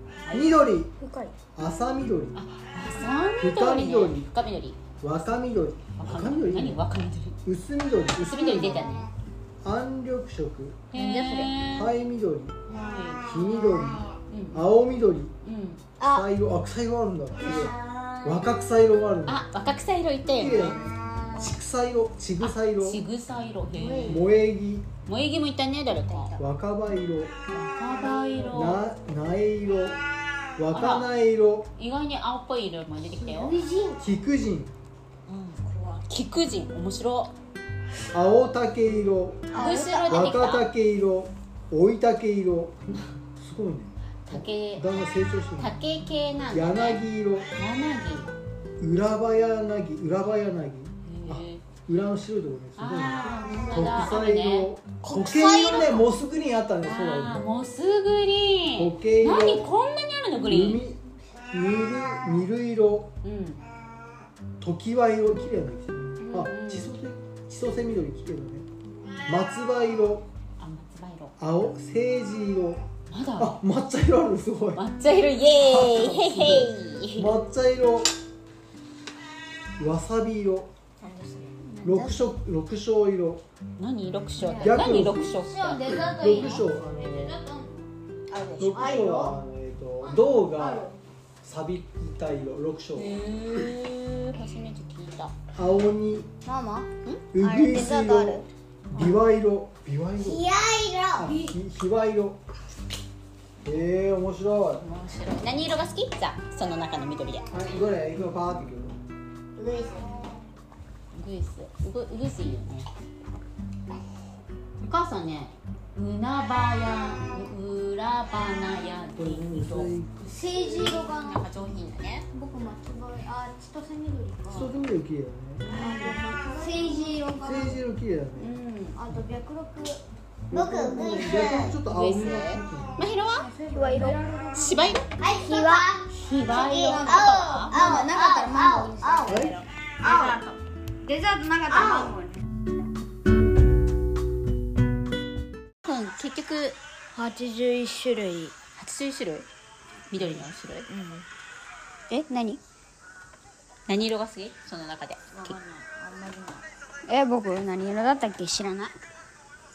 緑深い浅緑あ三緑ね深緑若緑若赤緑何緑若緑薄緑薄緑出たね暗緑色なんじゃそれ灰緑は黄緑いうん青緑うんあ草色あ草色あるんだすごい若草色があるんだあ若草色いたよ綺麗だねねちくさ色ちぐさ色ちぐさ色へえ萌え木萌え木もいたね誰か若葉色赤葉色な苗色若苗色意外に青っぽい色も出てきたよ美人菊人菊人面白青竹色い青色出てき若た竹色老い竹色すごいね竹だんだん成長してる竹系なんだね柳色裏葉柳裏葉柳柳へえ裏の白いところですごいねああ国あ際るね色国際色ねモスグリーンあったねそうだあーねモスグリーン固形色何こんなにあるのグリーンみみるみる色うん時は色綺麗な色んあ千歳千歳緑綺麗だね松葉色あ松葉色青青磁色まだああ抹茶色あるすごいる抹茶色イエーイへいへい抹茶色わさび色六色六章色 何六章って逆何六章ってデザートいい六の章あの六章はあのえっと銅が錆びた色六章へえ初めて聞いた青にうママぐあれいデすザートある色ビワ色ビワ色いや色あひひわ色へえ面白面白い何色が好きじゃあその中の緑でいはいどれいくよパーっていくよルイスウグイスウグウグイスいいよねお母さんね海場や裏花やこれ人形政治色がなんか上品だね僕巻き声あ千歳緑かストール綺麗だね政治色が政治色綺麗だねうんあと白録僕グイスちょっと青みがまひろはは色あ芝居のはい火は芝居 oh, のことはなかったらマンゴーに青えデザートなかったらマンゴーにうん結局81種類80種類緑の種類え何何色が好きその中でえ僕何色だったっけ知らない